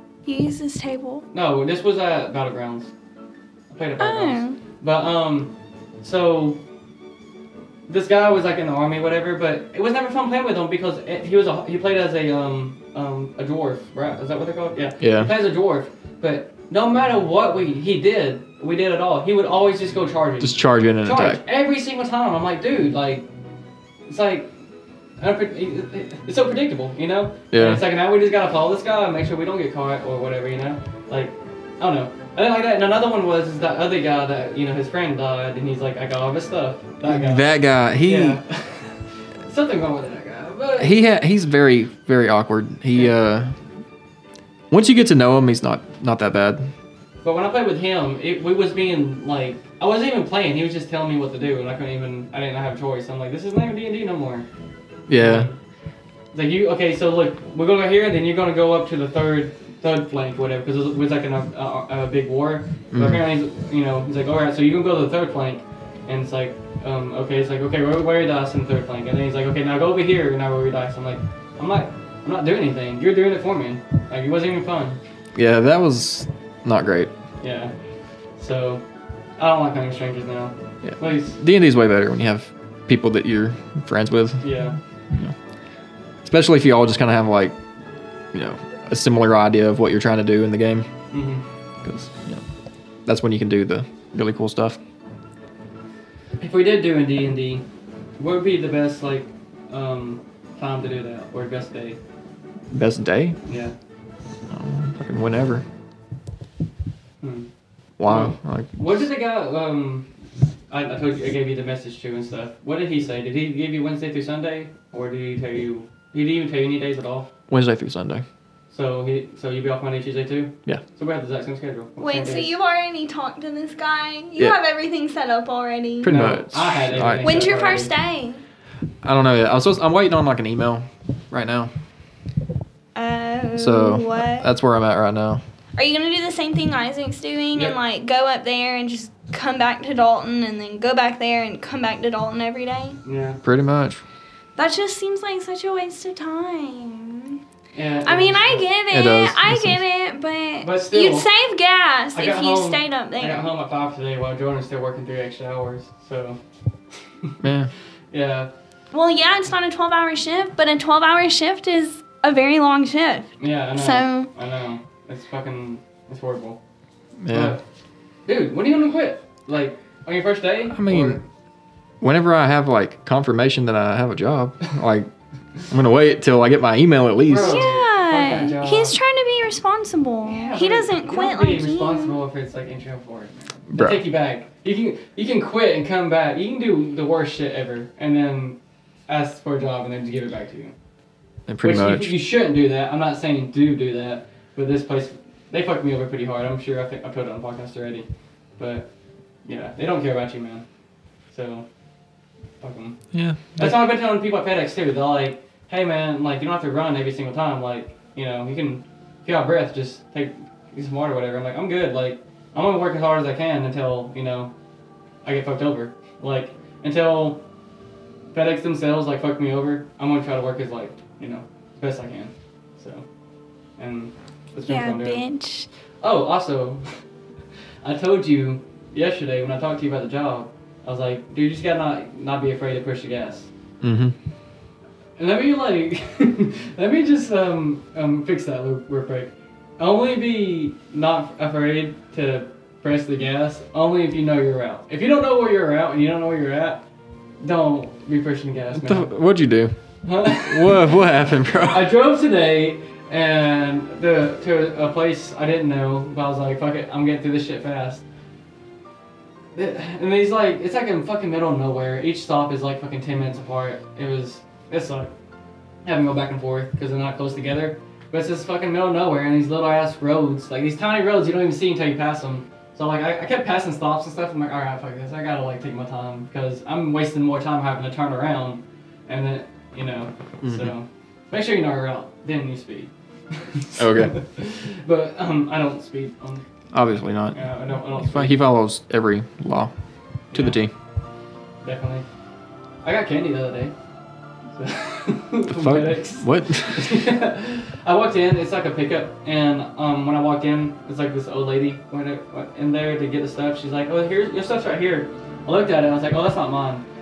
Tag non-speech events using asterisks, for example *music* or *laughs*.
You used this table. No, this was at Battlegrounds. I played at Battlegrounds. Oh, But um, so this guy was like in the army, whatever. But it was never fun playing with him because it, he was a, he played as a um um a dwarf, right? Is that what they're called? Yeah. Yeah. He played as a dwarf, but no matter what we he did, we did it all. He would always just go charging. Just charge in and charge attack. every single time. I'm like, dude, like it's like. unpre- It's so predictable, you know. Yeah. And it's like now we just gotta follow this guy and make sure we don't get caught or whatever, you know. Like, I don't know. I didn't like that. And another one was is that other guy that you know his friend died and he's like, I got all this stuff. That guy. That guy, he yeah. *laughs* Something wrong with that guy. But he ha- he's very very awkward. He uh, once you get to know him, he's not not that bad. but when I played with him, it, we was being like, I wasn't even playing. He was just telling me what to do, and I couldn't even. I didn't have a choice. I'm like, this is not even D and D no more. Yeah. Like you, okay, so look, we're gonna go here, and then you're gonna go up to the third, third flank, whatever, because it was like in a, a, a big war. Mm-hmm. So apparently, he's- you know, he's like, all right, so you can go to the third flank, and it's like, um, okay, it's like, okay, roll roll your dice in the third flank, and then he's like, okay, now go over here, and I roll your dice. I'm like, I'm not, I'm not doing anything. You're doing it for me. Like it wasn't even fun. Yeah, that was not great. Yeah. So, I don't like playing with strangers now. Yeah. At least, D and D is way better when you have people that you're friends with, yeah. especially if you all just kind of have like, you know, a similar idea of what you're trying to do in the game, hmm because you know, that's when you can do the really cool stuff. If we did do in D and D, what would be the best like um, time to do that or best day? Best day, Yeah. um, fucking whenever. Hmm. Wow, like What did the guy? Um, I, I told you, I gave you the message to and stuff. What did he say? Did he give you Wednesday through Sunday, or did he tell you? He didn't even tell you any days at all. Wednesday through Sunday. So he, so you'd be off Monday, Tuesday too. Yeah. So we have the exact same schedule. Same Wait, so days. you've already talked to this guy? You Yeah. have everything set up already. Pretty No, much. I had I- everything. When's your already. first day? I don't know. yet. I was supposed, I'm waiting on like an email right now, Oh, so what? that's where I'm at right now. Are you gonna do the same thing Isaac's doing Yeah. and like go up there and just come back to Dalton and then go back there and come back to Dalton every day? Yeah. Pretty much. That just seems like such a waste of time. Yeah. I mean, I get It it. does. I Makes get it, but, But still, you'd save gas I if you got home- stayed up I got there. home at five today while Jordan's still working three extra hours. So. Yeah. yeah. Well, yeah, it's not a 12 hour shift, but a 12 hour shift is a very long shift. Yeah. I know. So- I know. It's fucking. It's horrible. Yeah. But, dude, when are you gonna quit? Like on your first day? I mean, whenever I have like confirmation that I have a job, like I'm gonna wait till I get my email at least. Bro. Fuck Oh, that Yeah, job. he's trying to be responsible. he doesn't quit you do like be you. responsible if it's like intro for it. They Bro. take you back. You can you can quit and come back. You can do the worst shit ever, and then ask for a job and then just give it back to you. And pretty Which you- much. You, shouldn't do that. I'm not saying do do that, but this place they fucked me over pretty hard. I'm sure I think I put it on podcast already, but yeah, they don't care about you, man. So fuck them. yeah. That's how I've been telling people at FedEx too. They're like, "Hey man, like you don't have to run every single time. Like you know you can, if you're out of breath, just take get some water or whatever." I'm like, "I'm good. Like I'm gonna work as hard as I can until you know I get fucked over. Like until FedEx themselves like fuck me over. I'm gonna try to work as like you know best I can. So and that's been Yeah, what I'm doing. bitch. Oh, also, *laughs* I told you yesterday when I talked to you about the job, I was like, dude, you just gotta not, not be afraid to push the gas. Mm-hmm. Let me like, *laughs* let me just um um fix that real, real quick. Only be not afraid to press the gas. Only if you know your route. If you don't know where you're out and you don't know where you're at, don't be pushing the gas. The- Man. what'd you do? Huh? What what happened, bro? I drove today and the to a place I didn't know, but I was like, fuck it, I'm getting through this shit fast. And he's like, it's like in fucking middle of nowhere. Each stop is like fucking ten minutes apart. It was, it sucked. Having to go back and forth because they're not close together. But it's this fucking middle of nowhere and these little ass roads, like these tiny roads you don't even see until you pass them. So like I, I kept passing stops and stuff. I'm like, all right, fuck this. I gotta like take my time because I'm wasting more time having to turn around, and then you know. Mm-hmm. So make sure you know your route, then you speed. Okay. *laughs* but um, I don't speed. Um, *laughs* Obviously not. uh, I don't. I don't He fo- speed. He follows every law to the T. Definitely. I got candy the other day. So *laughs* The from fuck? FedEx. What? *laughs* I walked in. It's like a pickup, and um, when I walked in, it's like this old lady went in- went in there to get the stuff. She's like, "Oh, here's your stuff's right here." I looked at it. I was like, "Oh, that's not mine."